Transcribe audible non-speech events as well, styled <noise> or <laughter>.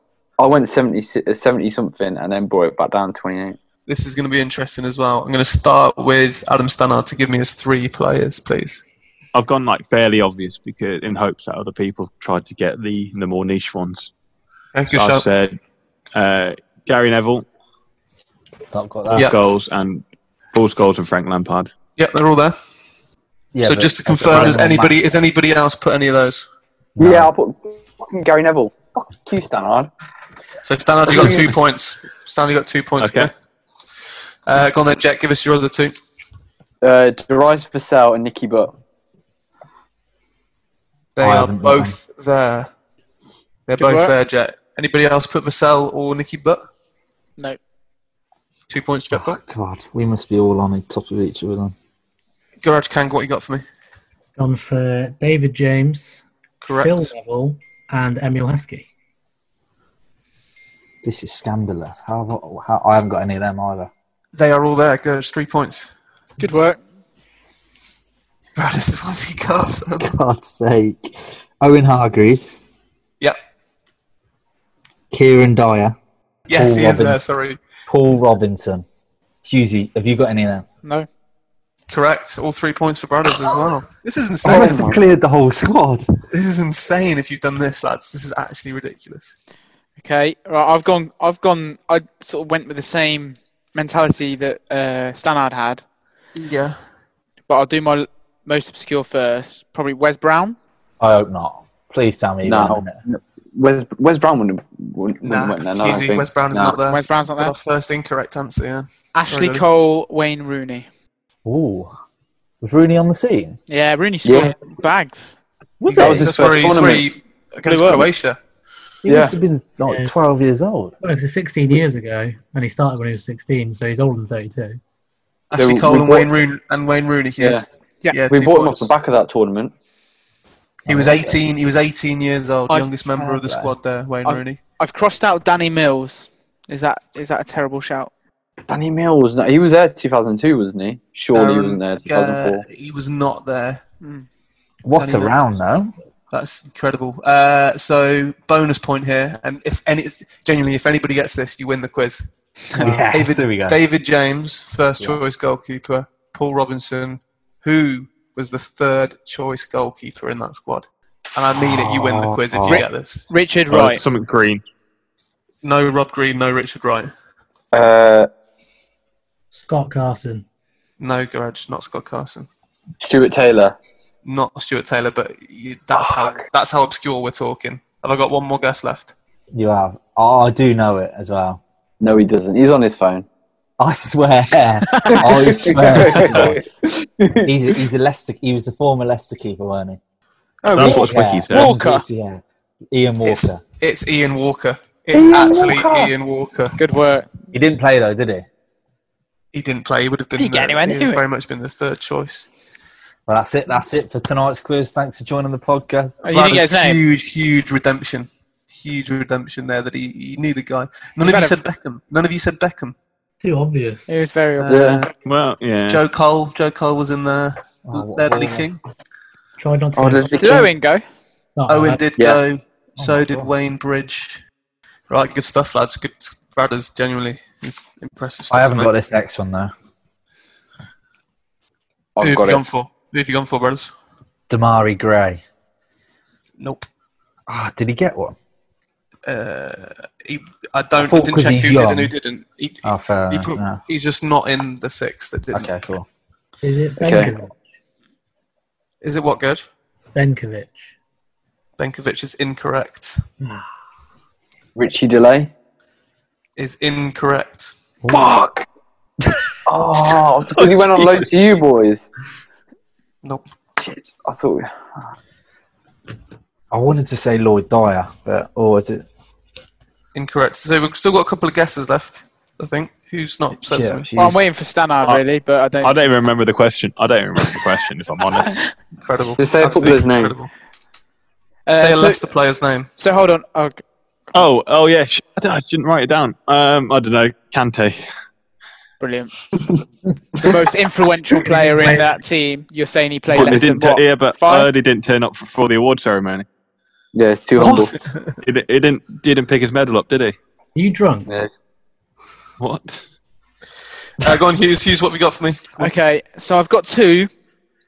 I went 70, si- uh, 70 something and then brought it back down to 28. This is going to be interesting as well. I'm going to start with Adam Stannard to give me his three players, please. I've gone like fairly obvious because in hopes that other people tried to get the, the more niche ones. Okay, Oh, good I've shout. said uh, Gary Neville, Not got Bulls that. Yeah. goals and Bulls goals and Frank Lampard. Yep, they're all there. Yeah, so but- just to I've confirm, got has them on anybody max. is anybody else put any of those? No. Yeah, I'll put fucking Gary Neville. Fuck you, Stannard. So Stannard, you got <laughs> two points. Stannard, you got two points. Okay. Okay. Uh, go on then, Jack. Give us your other two. Uh, Derives for sale and Nicky Butt. They I are haven't done both there. They're Good both work. there, Jack. Anybody else put Vassell or Nicky Butt? No. Two points, Jack. Oh, God, we must be all on top of each other. Then. Garage Kang, what you got for me? Gone for David James, Correct. Phil Neville, and Emil Heskey. This is scandalous. How, have I- how I haven't got any of them either. They are all there. Garage, three points. <laughs> Good work. Brad, this is one for you, Carson. God's sake. Owen Hargreaves, Yep. Kieran Dyer, Yes, Paul he is there. Robbins. Sorry. Paul Robinson. Hughesy, have you got any of them? No. Correct. All three points for Brothers as well. This is I insane. must have cleared the whole squad. This is insane if you've done this, lads. This is actually ridiculous. Okay. Right. I've gone. I've gone. I sort of went with the same mentality that uh, Stannard had, Yeah. but I'll do my most obscure first. Probably Wes Brown. I hope not. Please tell me. you No. went in it. Wes, Wes Brown wouldn't, wouldn't, Nah, went there. No, I Husey, think. Wes Brown is Nah. not there. Wes Brown's not Got there. our first incorrect answer, yeah. Ashley Lily. Cole, Wayne Rooney. Ooh. Was Rooney on the scene? Yeah, Rooney scored bags. Was That he? was his that's where first he, that's where he against They were. Croatia. He Yeah. must have been like Yeah. 12 years old. Well, it's 16 years ago, and he started when he was 16, so he's older than 32. Ashley we Cole and bought- Wayne, Rooney, and Wayne Rooney. He was, Yeah. We two bought him off points. the back of that tournament. He was 18. He was 18 years old, I've- youngest member of the squad there, Wayne I've- Rooney. I've crossed out Danny Mills. Is that is that a terrible shout? Danny Mills, no, he was there 2002, wasn't he? Surely he wasn't there Um, 2004. yeah, he was not there. What a Danny round, though. That's incredible. Uh, so bonus point here, and if any, it's- genuinely, if anybody gets this, you win the quiz. Yeah, David, <laughs> there we go. David James, first choice goalkeeper. Paul Robinson, who was the third choice goalkeeper in that squad. And I mean it, you win Oh, the quiz if you get this. Richard Oh, Wright. something green. No Rob Green, no Richard Wright. Uh, Scott Carson. No Garage, not Scott Carson. Stuart Taylor. Not Stuart Taylor, but you, that's how that's how obscure we're talking. Have I got one more guess left? You have. Oh, I do know it as well. No, he doesn't. He's on his phone. I swear. I swear. he's, a, he's a Leicester. He was a former Leicester keeper, weren't he? That's what Yeah. Wiki says. Oh, Walker. Yeah. Ian Walker. It's, it's Ian Walker. It's actually Ian Walker. Good work. He didn't play though, did he? He didn't play. He would have been. He the- anywhere he would near it. very much been the third choice. Well, that's it. That's it for tonight's quiz. Thanks for joining the podcast. Oh, you didn't get his Vlad name. is huge, huge redemption. Huge redemption there that he, he knew the guy. None of you better- said Beckham. None of you said Beckham. Too obvious. He was very. Uh, Yeah. Well, yeah. Joe Cole. Joe Cole was in there. Oh, what- Ledley what- King. Tried not to. Oh, go- did he- Did Owen go? No, Owen I- did Yeah. go. Oh So my did God. Wayne Bridge. Right, good stuff, lads. Good brothers, genuinely. It's impressive stuff. I haven't mate. got this next one though. I've Who have you got it. gone for? Who have you gone for, brothers? Damari Gray. Nope. Ah, did he get one? He, I don't. I thought didn't 'cause check he's who young. did and who didn't. He, Oh, fair he enough. put- no. He's just not in the six that didn't. Okay, cool. Is it Okay. Benkovic? Is it what, Gerd? Benkovic. Benkovic is incorrect. Richie Delay. Is incorrect. <laughs> Fuck. oh, I thought he went on loan to you boys. Nope. Shit, I thought. I wanted to say Lloyd Dyer, but or is it? Incorrect. So we've still got a couple of guesses left. I think. Who's not said Yeah, something? jeez. Well, I'm waiting for Stannard, really, but I don't. I don't even remember the question. I don't even remember the question, if <laughs> I'm honest. Incredible. Just say a Absolutely footballer's name. incredible. Uh, say a so- Leicester player's name. So hold on. Oh, g- Oh, oh yeah. sh- I don't- I didn't write it down. Um, I don't know. Kante. <laughs> brilliant. the most influential player in that team. You're saying he played Well, less they than didn't. what? yeah, but five. Ferdy didn't turn up for, for the award ceremony. Yeah, it's too humble. He, di- he didn't. He didn't pick his medal up, did he? You drunk? Yeah. What? Uh, go on, Hughes. Hughes, what have you got for me? Okay, so I've got two.